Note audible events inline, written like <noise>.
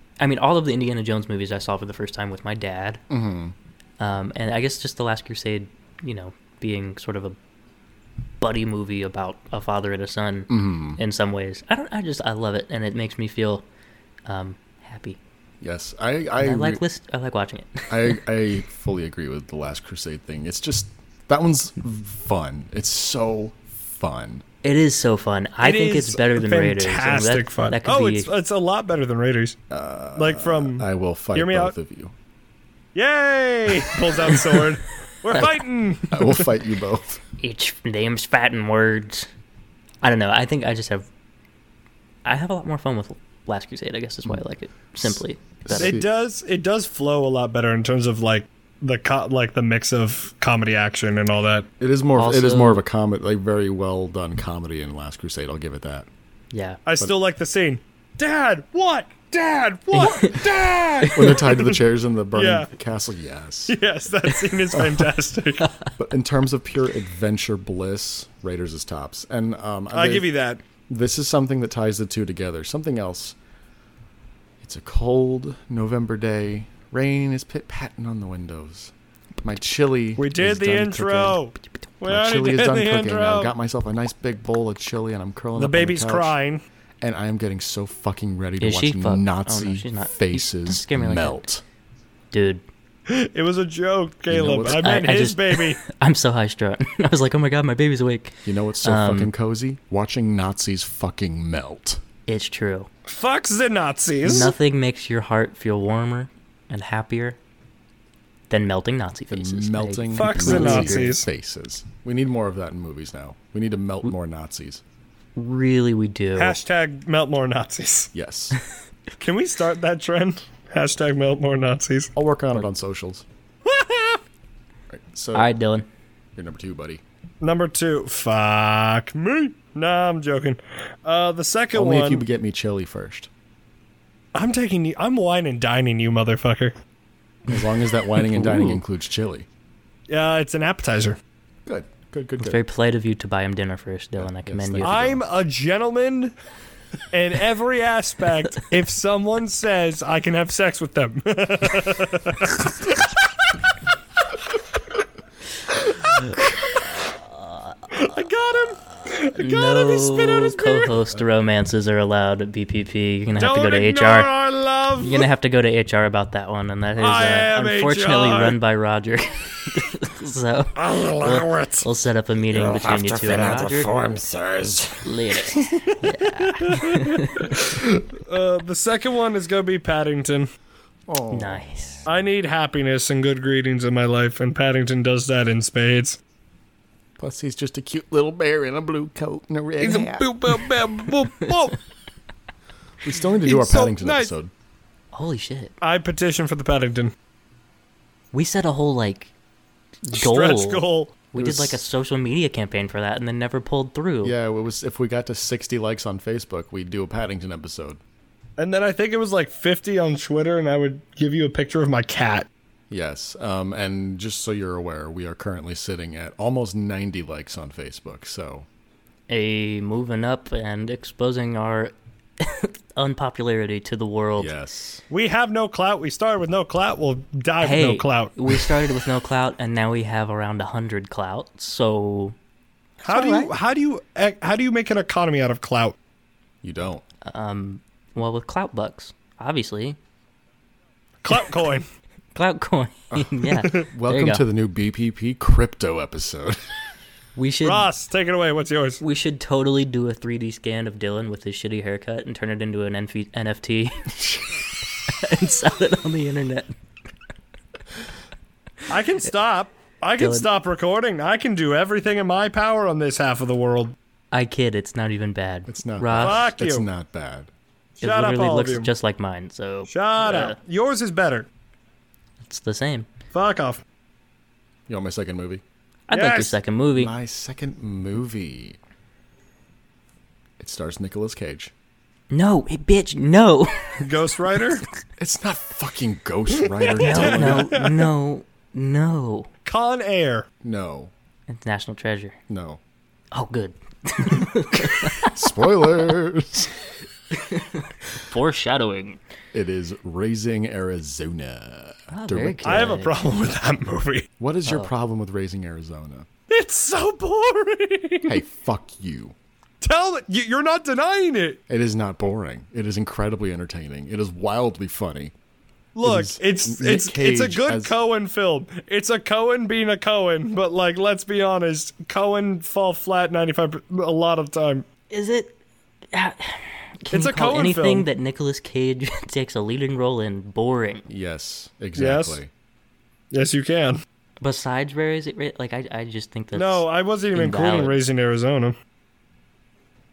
I mean, all of the Indiana Jones movies I saw for the first time with my dad. Mm-hmm. Um, and I guess just the Last Crusade, you know, being sort of a buddy movie about a father and a son Mm. in some ways. I don't. I just I love it, and it makes me feel um, happy. Yes, I And I, I, re- like list. I like watching it. I I fully agree with the Last Crusade thing. It's just that one's fun. It's so fun. It is so fun. I It think it's is better than Raiders. and Fantastic that, fun. That could oh, be, it's it's a lot better than Raiders. Uh, Like from- I will fight Hear both me out. of you. Yay! <laughs> Pulls out sword. <laughs> We're <laughs> fighting. I will fight you <laughs> both. each name's fat in words. I don't know. I think I just have. I have a lot more fun with Last Crusade. I guess is why I like it. Simply, better. See. It does it does flow a lot better in terms of like the co- like the mix of comedy action and all that. It is more. it is Also- more of a comedy, like very well done comedy in Last Crusade. I'll give it that. yeah. I still like the scene. Dad, what? Dad, <laughs> what? Dad. When they're tied to the chairs in the burning Yeah. castle, yes. yes, that scene <laughs> is fantastic. But in terms of pure adventure bliss, Raiders is tops. And um, I they- give you that. This is something that ties the two together. Something else. It's a cold November day. Rain is pit patting on the windows. My chili. We is did the done intro. We Cooking. My already chili did is done the cooking. I've intro. got myself a nice big bowl of chili, and I'm curling. The up baby's on the couch, crying. and I am getting so fucking ready to Is she watch fuck- oh, no, Nazi she's not. You- don't faces scare me like that. melt. Dude, It was a joke, You know Caleb. what's- I meant I- I his just- baby. <laughs> I'm so high strung. <laughs> I was like, oh my god, my baby's awake. You know what's so Um, fucking cozy? Watching Nazis fucking melt. It's true. Fuck the Nazis. Nothing makes your heart feel warmer and happier than melting Nazi The faces. melting Fuck the Nazis. faces. We need more of that in movies now. We need to melt more Nazis. I, really, we do. Hashtag melt more Nazis. Yes. <laughs> Can we start that trend? Hashtag melt more Nazis. <laughs> I'll work on it on socials. Right, so All right, Dylan. you're number two, buddy. Number two. Fuck me. Nah, I'm joking. Uh, the second Only one. if you get me chili first. I'm taking you. I'm wine and dining you, motherfucker. As long as <laughs> that whining and dining Ooh. includes chili. Uh, it's an appetizer. Good. Good. Good. It's Good. very polite of you to buy him dinner first, Dylan. I commend thank you. you. I'm a gentleman in every <laughs> aspect. if someone says I can have sex with them, I got him. God, he spit out no his beer. co-host romances are allowed at BPP. You're gonna have Don't to go to ignore HR. our love. You're gonna have to go to HR about that one, and that is I uh, am unfortunately HR. run by Roger. <laughs> so I'll allow it. we'll set up a meeting between you two and Roger sirs. later. Uh, the second one is gonna be Paddington. Oh. nice. I need happiness and good greetings in my life, and Paddington does that in spades. Plus, he's just a cute little bear in a blue coat and a red He's a hat. boop, boop, boop, boop, <laughs> boop. We still need to do our He's so Paddington nice. episode. Holy shit! I petition for the Paddington We set a whole like goal. stretch goal. We It did was- like a social media campaign for that, and then never pulled through. Yeah, it was if we got to 60 likes on Facebook, we'd do a Paddington episode. And then I think it was like 50 on Twitter, and I would give you a picture of my cat. Yes. Um, and just so you're aware, we are currently sitting at almost 90 likes on Facebook. So A moving up and exposing our <laughs> unpopularity to the world. yes, We have no clout. We started with no clout. We'll die Hey, with no clout. we started with no clout, and now we have around hundred clout. So How do you how do you ec- how do you make an economy out of clout? you don't. Um, well, with Clout Bucks, obviously. <laughs> Clout coin. Clout <laughs> Coin, <laughs> yeah. Welcome go. to the new BPP crypto episode. We should Ross, take it away. What's yours? we should totally do a 3D scan of Dylan with his shitty haircut and turn it into an NF- NFT <laughs> and sell it on the internet. I can stop. I can Dylan. stop recording. I can do everything in my power on this half of the world. I kid, it's not even bad. It's not. Ross, bad. <laughs> Fuck It's you. not bad. Ah, it Shut up, literally all of looks you. just like mine, so Shut Yeah. up. Yours is better. it's the same. Fuck off. You want my second movie? I'd like your Yes. second movie. My second movie. It stars Nicolas Cage. No, hey, <laughs> bitch, no, Ghost <laughs> Rider, It's not fucking Ghost Rider. Dylan. no, no, no. Con Air. No, It's National Treasure. no. Oh, good. Spoilers. Foreshadowing. it is Raising Arizona. Ah, very Directed. good. Oh. I have a Good. problem with that movie. <laughs> What is your problem with Raising Arizona? It's so boring. hey, fuck you. Tell it. You're not denying it. It is not boring. It is incredibly entertaining. It is wildly funny. Look, is it's Nick it's it's a Cage good as- Cohen film. It's a Cohen being a Cohen, but like let's be honest, Cohen fall flat 95 a lot of time. Is it? uh, Can It's you a call Cohen anything film. that Nicolas Cage <laughs> takes a leading role in boring? Yes, exactly. Yes, you can. Besides, where is it? ra- Like, I, I just think that's no, uh, I wasn't even including invalid. Raising Arizona.